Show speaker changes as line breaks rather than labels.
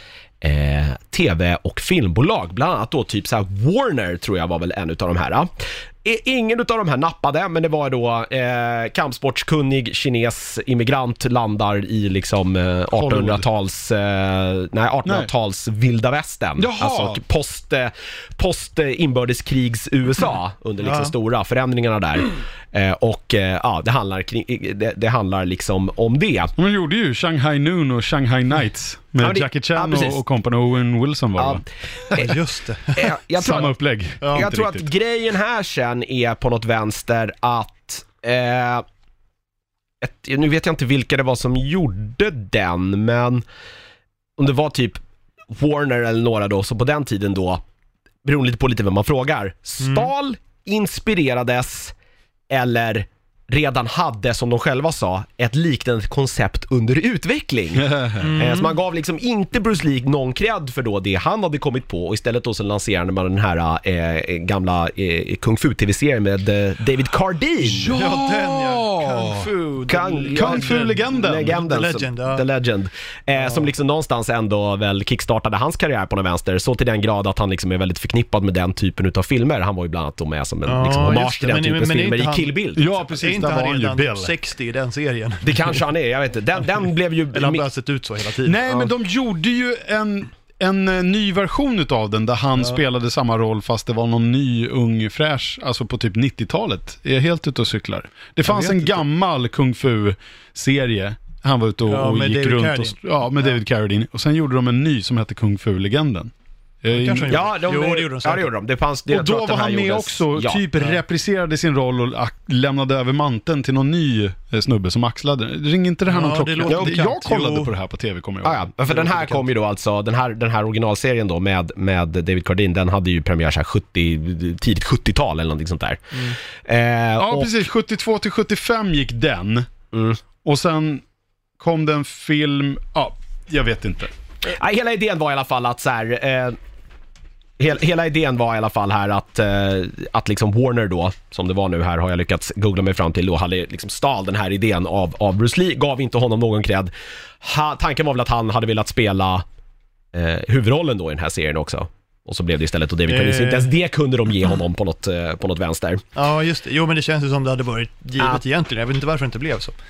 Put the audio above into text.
eh, tv och filmbolag. Bland annat då typ så här Warner tror jag var väl en utav de här. eh. I- Ingen utav de här nappade, men det var då eh, kampsportskunnig kines immigrant landar i liksom eh, 1800-tals, eh, nej 1800-tals vilda västern.
Jaha.
Alltså post, eh, post eh, inbördeskrigs USA under liksom
Ja.
stora förändringarna där. Eh, och eh, ja, det handlar, kring, eh, det, det handlar liksom om det.
De gjorde ju Shanghai Noon och Shanghai Nights med
Ja, men det-
Jackie
ja,
Chan
precis.
och, och kompani Owen Wilson var det,
Ja,
va?
Ja, Just det.
eh, jag tror
Samma
att-
upplägg.
jag
Inte
tror
riktigt.
att grejen här sen är på något vänster att, eh, ett, nu vet jag inte vilka det var som gjorde den, men om det var typ Warner eller några då, så på den tiden då, beroende lite på lite vem man frågar, stal, inspirerades eller redan hade, som de själva sa, ett liknande koncept under utveckling. Eh, Så man gav liksom inte Bruce Lee någon cred för då det han hade kommit på och istället då så lanserade man den här eh, gamla eh, Kung Fu-tv-serien med eh, David Cardin.
Ja, den ja. Kung Fu. the
Kung-
Kung
legend.
Fu-legenden.
Legenden,
The
som-
Legend, ja.
The legend eh, Som liksom någonstans ändå väl kickstartade hans karriär på något vänster, så till den grad att han liksom är väldigt förknippad med den typen utav filmer. Han var ju bland annat då med som en
Ja,
liksom, hommage
just
till
det.
den
Men-
typen
men
av
är
filmer
inte
i
han-
Kill Bill.
Ja,
Är
precis.
inte
Där var
han
han ju
redan
Bill.
60 i den serien?
Det kanske han är, jag vet inte. Den, den blev ju...
Eller han bara sett ut så hela tiden.
Nej, men de gjorde ju en, en eh, ny version utav den där han spelade samma roll fast det var någon ny ung fräsch, alltså på typ 90-talet. Är jag helt ute och cyklar? Det fanns
vet
en
inte.
gammal kung fu-serie. Han var ute och,
Ja,
och
med
gick
David
runt
Carradine.
och... Ja, med David Carradine. Och sen gjorde de en ny som hette Kung Fu-legenden. Eh,
kanske han gjorde.
Ja, de,
Jo, det gjorde de
ja,
säkert.
det gjorde de. Det fanns, det,
och då var han med också, typ repriserade sin roll och ak- lämnade över manteln till någon ny eh, snubbe som axlade den. Ring inte det här
Ja,
någon
det
klocka?
låter
Det- jag
bekant,
kollade
jo.
på det här på tv, kommer jag ihåg.
Ah, Ja, ja, för den här kom ju då alltså, den här, den här originalserien då med, med David Cardin, den hade ju premiär så här 70, tidigt 70-tal eller någonting sånt där. Eh,
Mm. Ja,
och- Mm.
precis. 72 till 75 gick den. Och sen kom det en film, ja, jag vet inte.
Ja, hela idén var i alla fall att så här, eh, hel, hela idén var i alla fall här att, eh, att liksom Warner då, som det var nu här, har jag lyckats googla mig fram till då, hade liksom stal den här idén av, av Bruce Lee, gav inte honom någon cred. Ha, tanken var väl att han hade velat spela eh, huvudrollen då i den här serien också. Och så blev det istället då David Cardin, så
Eh.
inte ens det kunde de ge honom på något, eh, på något vänster.
Ja, just det. Jo, men det känns ju som det hade varit givet
Ja.
egentligen. Jag vet inte varför det inte blev så.